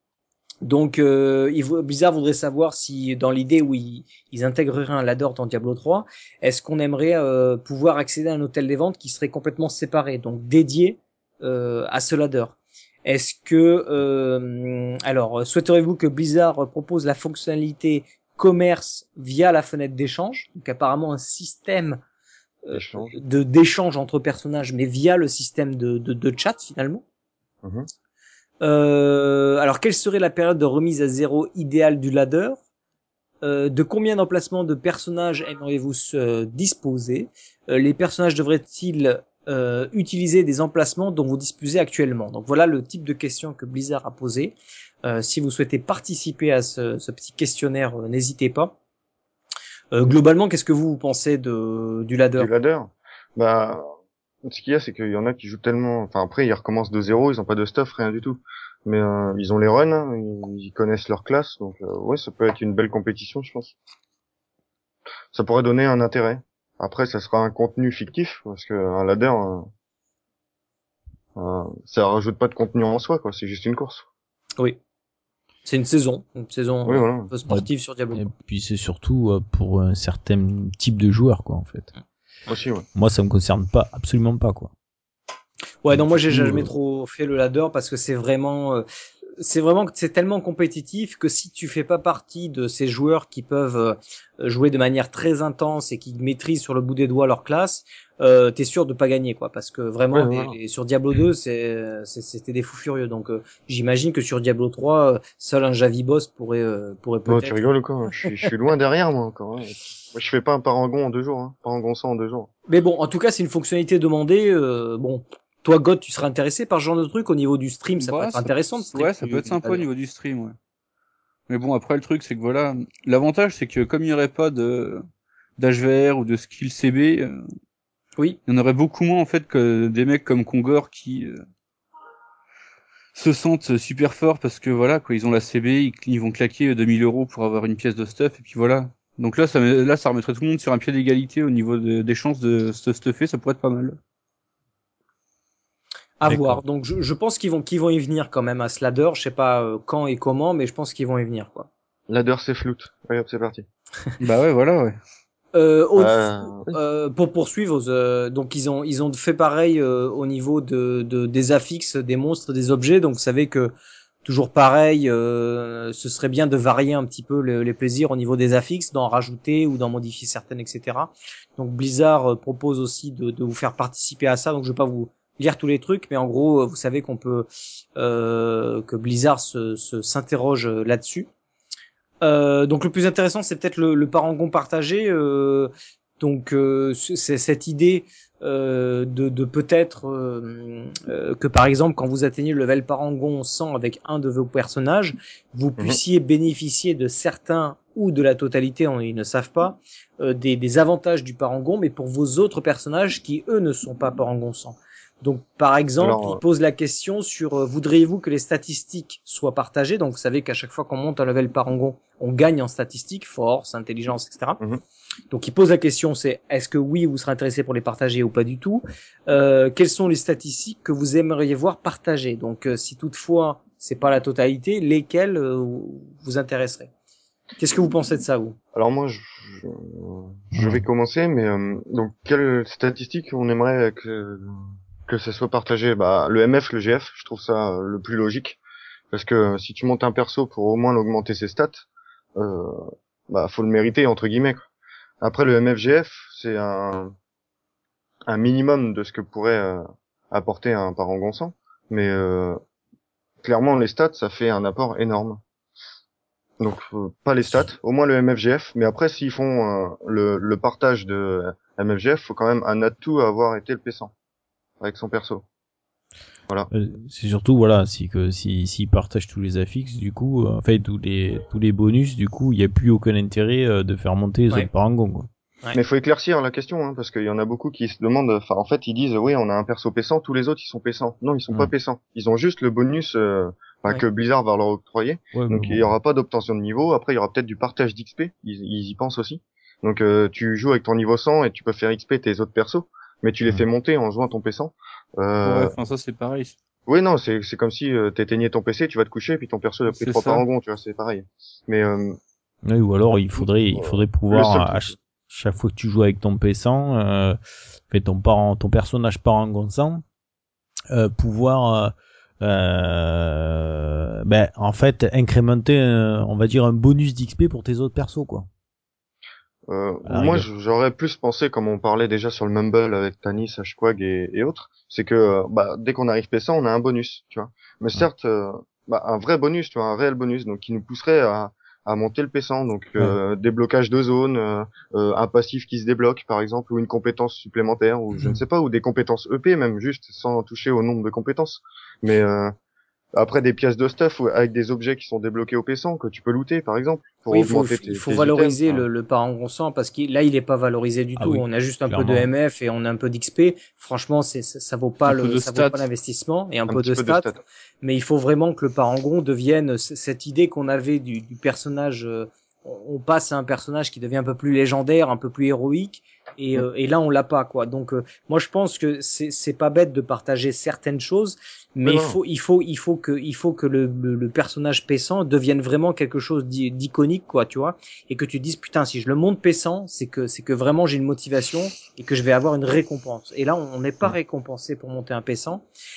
Donc euh, il Blizzard voudrait savoir si dans l'idée où ils, ils intégreraient un ladder dans Diablo 3, est-ce qu'on aimerait euh, pouvoir accéder à un hôtel des ventes qui serait complètement séparé, donc dédié euh, à ce ladder? Est-ce que euh, alors souhaiteriez-vous que Blizzard propose la fonctionnalité commerce via la fenêtre d'échange, donc apparemment un système euh, de d'échange entre personnages, mais via le système de, de, de chat finalement. Mhm. Euh, alors, quelle serait la période de remise à zéro idéale du ladder? Euh, De combien d'emplacements de personnages aimeriez-vous se disposer? Euh, Les personnages devraient-ils utiliser des emplacements dont vous disposez actuellement? Donc voilà le type de question que Blizzard a posé. Si vous souhaitez participer à ce, petit questionnaire, n'hésitez pas. Globalement, qu'est-ce que vous, pensez de, du ladder? Du ladder? Bah, ce qu'il y a, c'est qu'il y en a qui jouent tellement. Enfin, après, ils recommencent de zéro, ils ont pas de stuff, rien du tout. Mais euh, ils ont les runs, hein, ils connaissent leur classe, donc euh, ouais, ça peut être une belle compétition, je pense. Ça pourrait donner un intérêt. Après, ça sera un contenu fictif, parce que un ladder, euh, euh, ça rajoute pas de contenu en soi, quoi. C'est juste une course. Oui. C'est une saison, une saison Oui, voilà. sportive sur Diablo. Et puis c'est surtout euh, pour un certain type de joueur, quoi, en fait. Aussi, ouais. Moi, ça me concerne pas, absolument pas, quoi. Ouais, non, moi j'ai jamais euh, trop fait le ladder parce que c'est vraiment, euh, c'est vraiment, c'est tellement compétitif que si tu fais pas partie de ces joueurs qui peuvent euh, jouer de manière très intense et qui maîtrisent sur le bout des doigts leur classe, euh, t'es sûr de pas gagner quoi, parce que vraiment Ouais, les- voilà. les- sur Diablo 2 c'est, c'est- c'était des fous furieux. Donc euh, j'imagine que sur Diablo 3, euh, seul un Javi boss pourrait, euh, pourrait Oh, peut-être. tu rigoles quoi je suis, je suis loin derrière, moi, encore. hein. Moi, je fais pas un parangon en deux jours, hein. Parangon 100 en deux jours. Mais bon, en tout cas, c'est une fonctionnalité demandée. euh, bon, toi, God, tu serais intéressé par ce genre de truc au niveau du stream, ça Bah, peut être intéressant. Ouais, ça peut être sympa au niveau du stream, ouais. Mais bon, après, le truc, c'est que voilà, l'avantage, c'est que comme il n'y aurait pas de d'HVR ou de skill CB, euh, Oui. il y en aurait beaucoup moins, en fait, que des mecs comme Kongor qui euh, se sentent super forts parce que voilà, quoi, ils ont la CB, ils, ils vont claquer 2000 euros pour avoir une pièce de stuff, et puis voilà. Donc là, ça, là, ça remettrait tout le monde sur un pied d'égalité au niveau de- des chances de se stuffer, ça pourrait être pas mal. À voir. Donc, je, je pense qu'ils vont, qu'ils vont y venir quand même à ce ladder. Je sais pas euh, quand et comment, mais je pense qu'ils vont y venir, quoi. Ladder, c'est floute. Allez, hop, c'est parti. bah ouais, voilà, ouais. Euh, au- Euh, euh, pour poursuivre, euh, donc ils ont ils ont fait pareil euh, au niveau de, de des affixes, des monstres, des objets. Donc vous savez que toujours pareil, euh, ce serait bien de varier un petit peu le- les plaisirs au niveau des affixes, d'en rajouter ou d'en modifier certaines, etc. Donc Blizzard propose aussi de, de vous faire participer à ça. Donc je vais pas vous lire tous les trucs, mais en gros, euh, vous savez qu'on peut euh, que Blizzard se se- s'interroge euh, là-dessus. Euh, donc le plus intéressant, c'est peut-être le, le parangon partagé. euh, donc euh, c'est cette idée euh, de, de peut-être euh, euh, que par exemple quand vous atteignez le level parangon 100 avec un de vos personnages, vous puissiez bénéficier de certains ou de la totalité, on, ils ne savent pas, euh, des, des avantages du parangon, mais pour vos autres personnages qui eux ne sont pas parangon 100. Donc par exemple, Alors, il pose la question sur euh, voudriez-vous que les statistiques soient partagées? Donc vous savez qu'à chaque fois qu'on monte un level parangon, on gagne en statistiques, force, intelligence, etc. Mhm. Donc il pose la question, c'est est-ce que oui, vous serez intéressé pour les partager ou pas du tout? Euh, Quelles sont les statistiques que vous aimeriez voir partagées? Donc euh, si toutefois c'est pas la totalité, lesquelles euh, vous intéresseraient? Qu'est-ce que vous pensez de ça vous? Alors moi, je, je, je vais commencer, mais euh, donc quelles statistiques on aimerait que que ça soit partagé Bah le MF, le GF, je trouve ça euh, le plus logique, parce que euh, si tu montes un perso pour au moins augmenter ses stats, euh, bah faut le mériter entre guillemets. Quoi. Après le MFGF, c'est un un minimum de ce que pourrait euh, apporter un parangon 100, mais euh, clairement les stats, ça fait un apport énorme. Donc euh, pas les stats, au moins le MFGF. Mais après, s'ils font euh, le, le partage de MFGF, faut quand même un atout à avoir été le P100 avec son perso. Euh, c'est surtout voilà, si que si s'ils partagent tous les affixes, du coup, euh, en fait tous les tous les bonus, du coup, il y a plus aucun intérêt euh, de faire monter les Ouais. autres parangons. Quoi. Ouais. Mais faut éclaircir la question, hein, parce qu'il y en a beaucoup qui se demandent. Enfin, en fait, ils disent oui, on a un perso P100, tous les autres ils sont P100. Non, ils sont pas Ouais. P100. Ils ont juste le bonus euh, que Blizzard va leur octroyer. Ouais, Donc il y aura pas d'obtention de niveau. Après, il y aura peut-être du partage d'XP. Ils, ils y pensent aussi. Donc euh, tu joues avec ton niveau 100 et tu peux faire XP tes autres persos, mais tu les Ouais. fais monter en jouant ton P100. Euh, Ouais, enfin, ça, c'est pareil. Oui, non, c'est c'est comme si euh, t'éteignais ton PC, tu vas te coucher, puis ton perso a pris trois parangons, tu vois, c'est pareil. Mais euh, Ouais, ou alors il faudrait il faudrait pouvoir seul à, chaque fois que tu joues avec ton P100 euh, fait ton parent ton personnage parangon 100 euh, pouvoir euh, euh, ben en fait incrémenter euh, on va dire un bonus d'XP pour tes autres persos quoi. Euh, la moi, j'aurais plus pensé, comme on parlait déjà sur le Mumble avec Tanis, Ashquag et, et autres, c'est que euh, bah, dès qu'on arrive P100, on a un bonus, tu vois. Mais certes, euh, bah, un vrai bonus, tu vois, un réel bonus, donc qui nous pousserait à, à monter le P100. Donc euh, déblocage de zone, euh, euh, un passif qui se débloque par exemple, ou une compétence supplémentaire, ou je ne sais pas, ou des compétences EP même juste, sans toucher au nombre de compétences. Mais euh, après des pièces de stuff ou- avec des objets qui sont débloqués au P100 que tu peux looter par exemple pour Oui, il faut, augmenter tes- il faut tes valoriser items. le, le parangon 100 parce que là, il est pas valorisé du Ah tout. oui, on a juste un peu de MF et on a un peu d'XP. Franchement, c'est, ça, ça vaut pas Un le, ça vaut pas l'investissement et un, Un peu de peu de stats. Mais il faut vraiment que le parangon devienne cette idée qu'on avait du, du personnage. euh, on passe à un personnage qui devient un peu plus légendaire, un peu plus héroïque. Et, Mm. euh, et là, on l'a pas, quoi. Donc, euh, moi, je pense que c'est, pas bête de partager certaines choses, mais il faut, il faut, il faut que, il faut que le, le, le personnage paissant devienne vraiment quelque chose d'i- d'iconique, quoi, tu vois et que tu dises putain si je le monte paissant c'est que c'est que vraiment j'ai une motivation et que je vais avoir une récompense et là on n'est pas Mm. récompensé pour monter un paissant